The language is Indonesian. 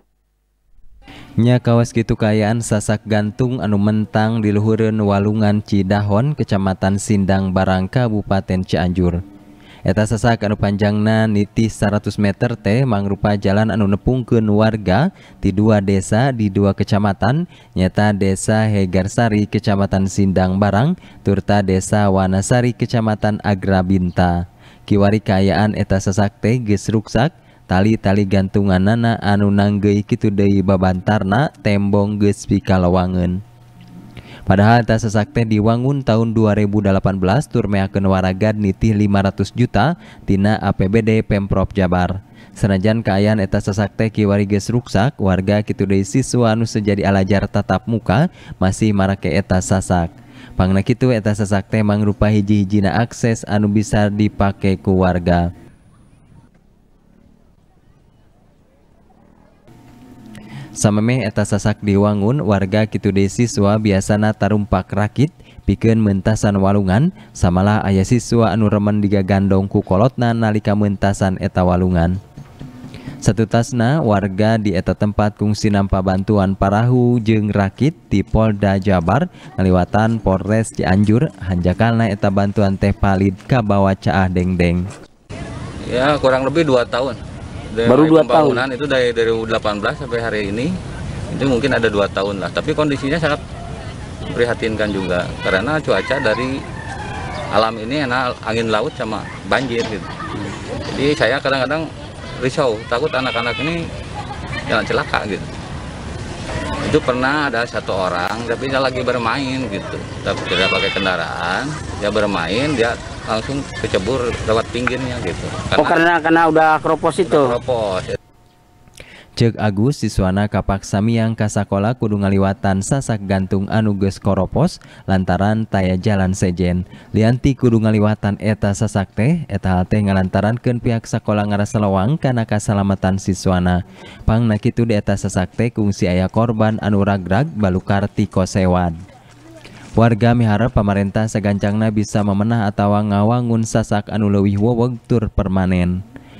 Nya kawas gitu kayaan sasak gantung anu mentang di luhureun walungan Cidahon Kecamatan Sindang Barang Kabupaten Cianjur. Eta sasak anu panjangna niti 100 meter teh mangrupa jalan anu nepungkeun warga di dua desa di dua kecamatan nyata desa Hegarsari kecamatan Sindang Barang turta desa Wanasari kecamatan Agrabinta kiwari kayaan eta sasak teh geus ruksak tali-tali gantungan nana anu nanggei kitu deui babantarna tembong geus pikalawangeun Padahal tas sesakte diwangun tahun 2018 turmeakeun waragad nitih 500 juta tina APBD Pemprov Jabar. Senajan kaayaan eta sesakte kiwari geus ruksak, warga kitu deui siswa anu sejadi alajar tatap muka masih marake eta sasak. Pangna kitu eta sasak teh mangrupa hiji-hijina akses anu bisa dipake ku warga. Samemeh eta sasak diwangun warga kitu de siswa biasana tarumpak rakit pikeun mentasan walungan samalah ayah siswa anu remen digagandong ku kolotna nalika mentasan eta walungan. Satu tasna warga di eta tempat kungsi nampa bantuan parahu jeung rakit di Polda Jabar ngaliwatan Polres Cianjur hanjakalna eta bantuan teh palid ka bawa caah dengdeng. Ya kurang lebih dua tahun dari baru dua tahun. itu dari dari 18 sampai hari ini itu mungkin ada dua tahun lah. Tapi kondisinya sangat prihatinkan juga karena cuaca dari alam ini enak angin laut sama banjir gitu. Jadi saya kadang-kadang risau takut anak-anak ini jangan celaka gitu. Itu pernah ada satu orang tapi dia lagi bermain gitu. Tapi tidak pakai kendaraan dia bermain dia langsung kecebur lewat pinggirnya gitu. Karena, oh karena karena udah kropos itu. Kropos. Cek Agus siswana kapak samiang ka sakola kudu ngaliwatan sasak gantung anu geus koropos lantaran taya jalan sejen. Lianti kudu ngaliwatan eta sasak teh eta hal teh ngalantarankeun pihak sakola ngarasa lawang kana kasalamatan siswana. Pangna kitu di eta sasak teh kungsi aya korban anu ragrag balukar ti kosewan. Warga miharap pemerintah segancangna bisa memenah atau ngawangun sasak anu leuwih permanen.